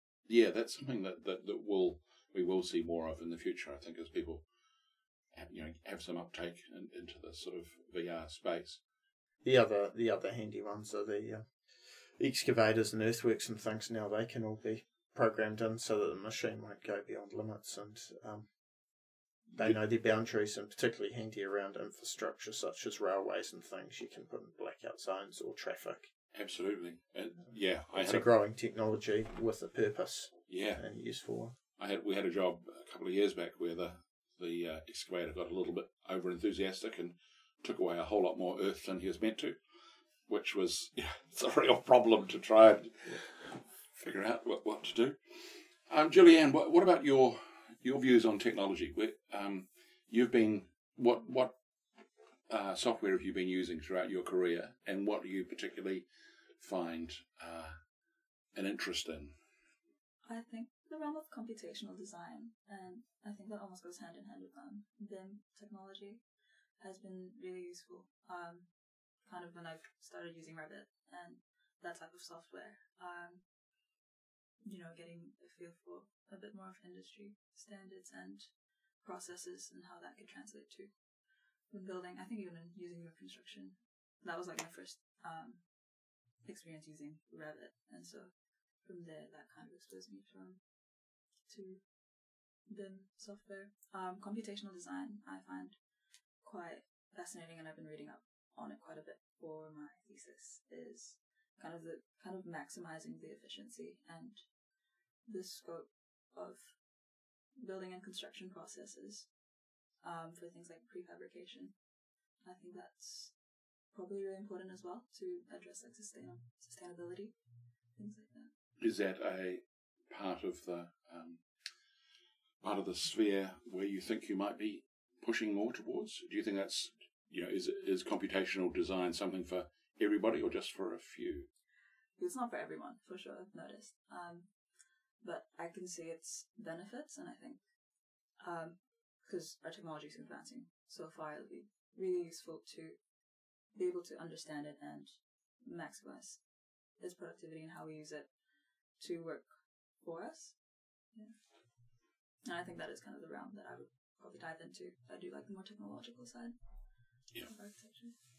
yeah, that's something that, that, that will we will see more of in the future. I think as people have, you know have some uptake in, into the sort of VR space. The other the other handy ones are the uh, excavators and earthworks and things. Now they can all be programmed in so that the machine won't go beyond limits and um, they know their boundaries and particularly handy around infrastructure such as railways and things. You can put in blackout zones or traffic. Absolutely, and yeah, I It's a growing technology with a purpose yeah, and useful one. I had we had a job a couple of years back where the the uh, excavator got a little bit over enthusiastic and took away a whole lot more earth than he was meant to, which was yeah, it's a real problem to try and figure out what, what to do. Um, Julianne, what, what about your your views on technology? Where, um, you've been what what uh, software have you been using throughout your career, and what do you particularly find uh, an interest in? I think the realm of computational design, and I think that almost goes hand in hand with um, BIM technology, has been really useful. Um, kind of when I started using Revit and that type of software. Um, you know, getting a feel for a bit more of industry standards and processes and how that could translate to the building. I think even in using your construction, that was like my first um, experience using Revit, and so from there, that kind of exposed me from to BIM software. Um, computational design, I find quite fascinating, and I've been reading up on it quite a bit for my thesis, is kind of the kind of maximizing the efficiency and the scope of building and construction processes um, for things like prefabrication. I think that's probably really important as well to address like sustain- sustainability, things like that. Is that a part of the um, part of the sphere where you think you might be pushing more towards? Do you think that's you know is is computational design something for everybody or just for a few? It's not for everyone, for sure. I've noticed, um, but I can see its benefits, and I think because um, our technology is advancing so far, it'll be really useful to be able to understand it and maximize its productivity and how we use it to work for us. Yeah. And I think that is kind of the realm that I would probably dive into. I do like the more technological side yeah. of architecture.